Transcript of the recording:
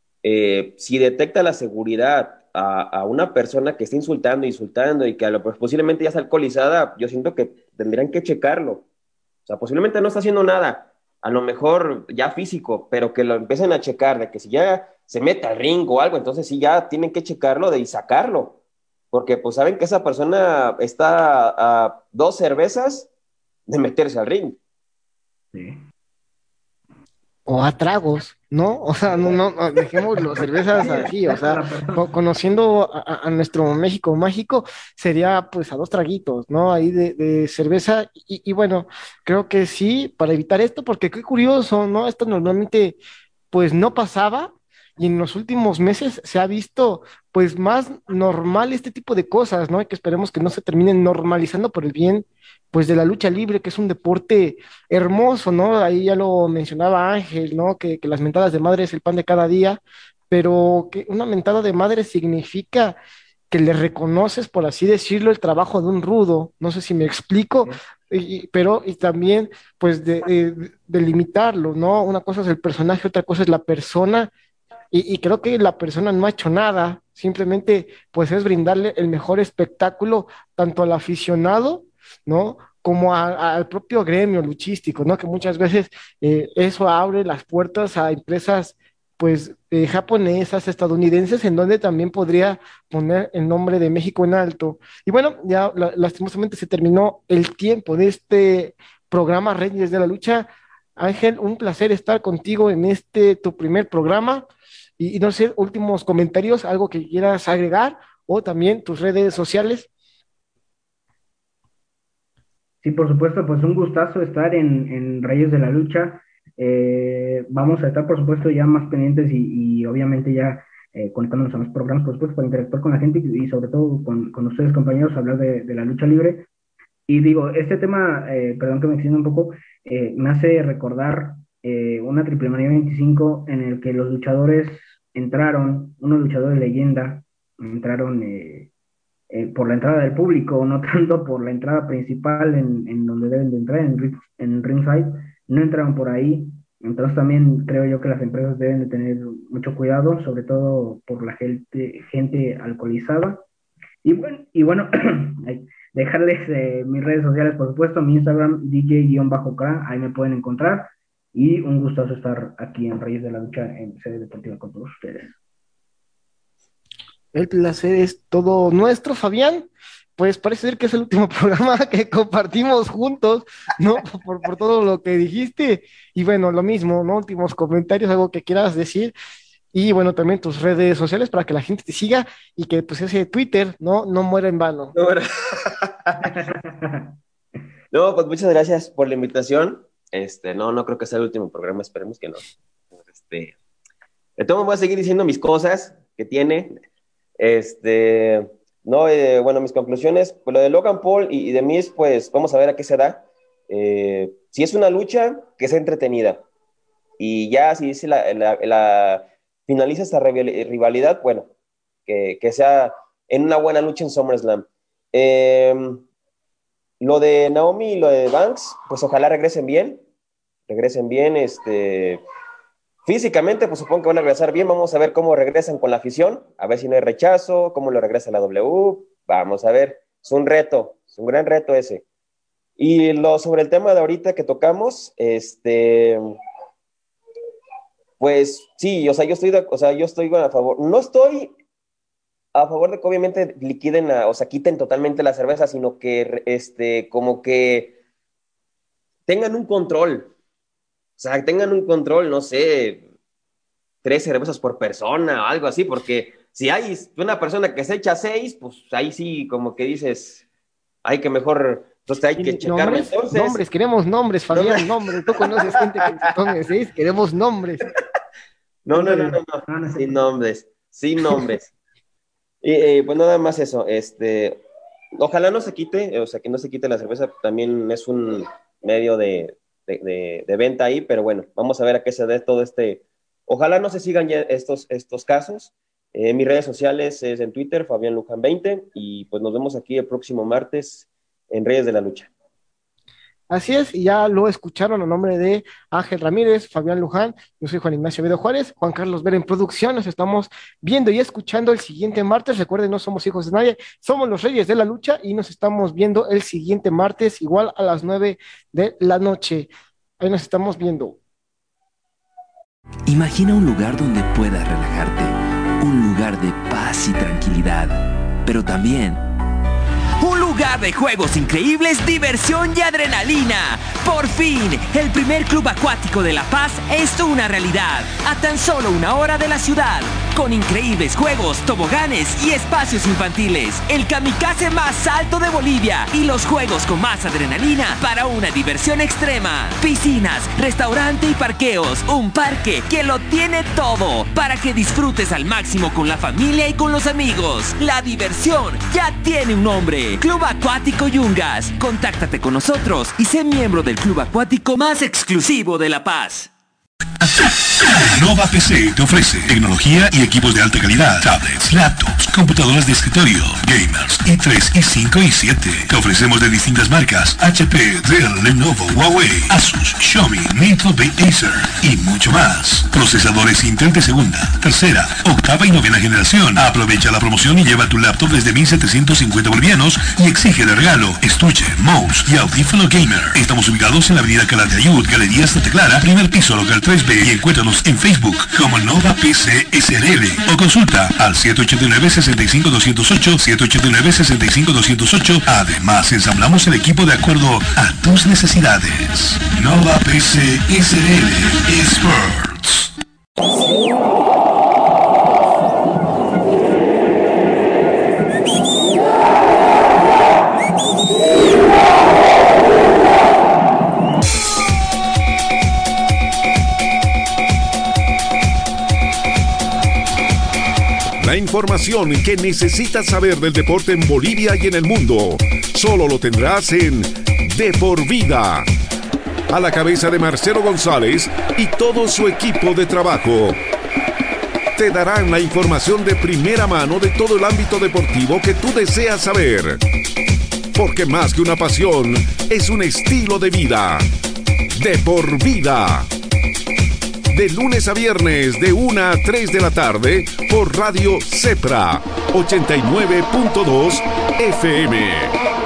eh, si detecta la seguridad a, una persona que está insultando, insultando y que a pues, posiblemente ya está alcoholizada, yo siento que tendrían que checarlo. O sea, posiblemente no está haciendo nada, a lo mejor ya físico, pero que lo empiecen a checar, de que si ya se mete al ring o algo, entonces sí ya tienen que checarlo de y sacarlo porque pues saben que esa persona está a dos cervezas de meterse al ring. Sí. O a tragos, ¿no? O sea, no, no, no, dejemos las cervezas así, o sea, co- conociendo a, a- a nuestro México mágico, sería pues a dos traguitos, ¿no? Ahí de, de cerveza, y, y bueno, creo que sí, para evitar esto, porque qué curioso, ¿no? Esto normalmente pues no pasaba, y en los últimos meses se ha visto pues más normal este tipo de cosas, ¿no? Y que esperemos que no se terminen normalizando por el bien pues de la lucha libre, que es un deporte hermoso, ¿no? Ahí ya lo mencionaba Ángel, ¿no? Que, que las mentadas de madre es el pan de cada día, pero que una mentada de madre significa que le reconoces, por así decirlo, el trabajo de un rudo. No sé si me explico, y- pero y también, pues, de, de- de limitarlo, ¿no? Una cosa es el personaje, otra cosa es la persona, y, creo que la persona no ha hecho nada, simplemente, pues, es brindarle el mejor espectáculo tanto al aficionado, ¿no? como al propio gremio luchístico, ¿no? Que muchas veces eh, eso abre las puertas a empresas, pues, eh, japonesas, estadounidenses, en donde también podría poner el nombre de México en alto. Y bueno, ya la- lastimosamente se terminó el tiempo de este programa Reyes de la Lucha. Ángel, un placer estar contigo en este tu primer programa. Y, no sé, últimos comentarios, algo que quieras agregar, o también tus redes sociales. Sí, por supuesto, pues un gustazo estar en, en Reyes de la Lucha. Eh, vamos a estar, por supuesto, ya más pendientes y, obviamente ya eh, conectándonos a los programas, por supuesto, para interactuar con la gente y, y sobre todo con, con ustedes, compañeros, hablar de, de la lucha libre. Y digo, este tema, eh, perdón que me extienda un poco, eh, me hace recordar eh, una Triple Manía 25 en el que los luchadores entraron, unos luchadores leyenda, entraron eh, eh, por la entrada del público, no tanto por la entrada principal en, en donde deben de entrar, en, en ringside, no entraron por ahí. Entonces también creo yo que las empresas deben de tener mucho cuidado, sobre todo por la gente, gente alcoholizada. Y bueno, y bueno dejarles eh, mis redes sociales, por supuesto, mi Instagram, DJ-K, ahí me pueden encontrar. Y un gustazo estar aquí en Reyes de la Lucha en sede deportiva con todos ustedes. El placer es todo nuestro, Fabián. Pues parece ser que es el último programa que compartimos juntos, ¿no? Por, por todo lo que dijiste. Y bueno, lo mismo, ¿no? Últimos comentarios, algo que quieras decir. Y bueno, también tus redes sociales para que la gente te siga y que pues ese Twitter, ¿no? No muera en vano. No, pues muchas gracias por la invitación. Este, no, no creo que sea el último programa, esperemos que no. Este, de todo voy a seguir diciendo mis cosas que tiene. Este, no, eh, bueno, mis conclusiones, pues lo de Logan Paul y, de Miz, pues vamos a ver a qué se da. Eh, si es una lucha, que sea entretenida. Y ya si se la, finaliza esta rival- rivalidad, bueno, que, que sea en una buena lucha en SummerSlam. Eh, lo de Naomi y lo de Banks, pues ojalá regresen bien, regresen bien, este, físicamente, pues supongo que van a regresar bien, vamos a ver cómo regresan con la afición, a ver si no hay rechazo, cómo lo regresa la W, vamos a ver, es un reto, es un gran reto ese. Y lo sobre el tema de ahorita que tocamos, este, pues sí, o sea, yo estoy, de- o sea, yo estoy a favor, no estoy a favor de que obviamente liquiden, la- o sea, quiten totalmente la cerveza, sino que, este, como que tengan un control, o sea, tengan un control, no sé, tres cervezas por persona o algo así, porque si hay una persona que se echa seis, pues ahí sí, como que dices, hay que mejor, entonces hay que checarlo Nombres, entonces. nombres, queremos nombres, Fabián, nombres. Tú conoces gente que se tome seis, queremos nombres. No, no, no, no, no, sin nombres, sin nombres. Y eh, pues nada más eso, este, ojalá no se quite, o sea, que no se quite la cerveza, también es un medio de, de, de- de venta ahí, pero bueno, vamos a ver a qué se dé todo este, ojalá no se sigan ya estos, estos casos. Eh, mis redes sociales es en Twitter, Fabián Luján 20, y pues nos vemos aquí el próximo martes en Reyes de la Lucha. Así es, y ya lo escucharon a nombre de Ángel Ramírez, Fabián Luján, yo soy Juan Ignacio Vedo Juárez, Juan Carlos Vera en producción, nos estamos viendo y escuchando el siguiente martes, recuerden, no somos hijos de nadie, somos los reyes de la lucha y nos estamos viendo el siguiente martes, igual a las nueve de la noche, ahí nos estamos viendo. Imagina un lugar donde puedas relajarte, un lugar de paz y tranquilidad, pero también de juegos increíbles, diversión y adrenalina. Por fin, el primer club acuático de La Paz es una realidad, a tan solo una hora de la ciudad, con increíbles juegos, toboganes y espacios infantiles. El kamikaze más alto de Bolivia y los juegos con más adrenalina para una diversión extrema. Piscinas, restaurante y parqueos. Un parque que lo tiene todo para que disfrutes al máximo con la familia y con los amigos. La diversión ya tiene un nombre. Club Acuático Yungas. Contáctate con nosotros y sé miembro del club acuático más exclusivo de La Paz. Nova PC te ofrece tecnología y equipos de alta calidad, tablets, laptops, computadoras de escritorio, gamers, i3, i5 y 7. Te ofrecemos de distintas marcas, HP, Dell, Lenovo, Huawei, Asus, Xiaomi, Mito, Acer y mucho más. Procesadores Intel de segunda, tercera, octava y novena generación. Aprovecha la promoción y lleva tu laptop desde 1750 bolivianos y exige de regalo estuche, mouse y audífono gamer. Estamos ubicados en la avenida Calatayud, Galería Santa Clara, primer piso local 3B y encuéntranos en Facebook como Nova PC SRL o consulta al 789-65208, 789-65208. Además, ensamblamos el equipo de acuerdo a tus necesidades. Nova PC SRL Experts. Información que necesitas saber del deporte en Bolivia y en el mundo, solo lo tendrás en De por Vida. A la cabeza de Marcelo González y todo su equipo de trabajo. Te darán la información de primera mano de todo el ámbito deportivo que tú deseas saber. Porque más que una pasión, es un estilo de vida. De por vida de lunes a viernes de 1 a 3 de la tarde por Radio Cepra 89.2 FM.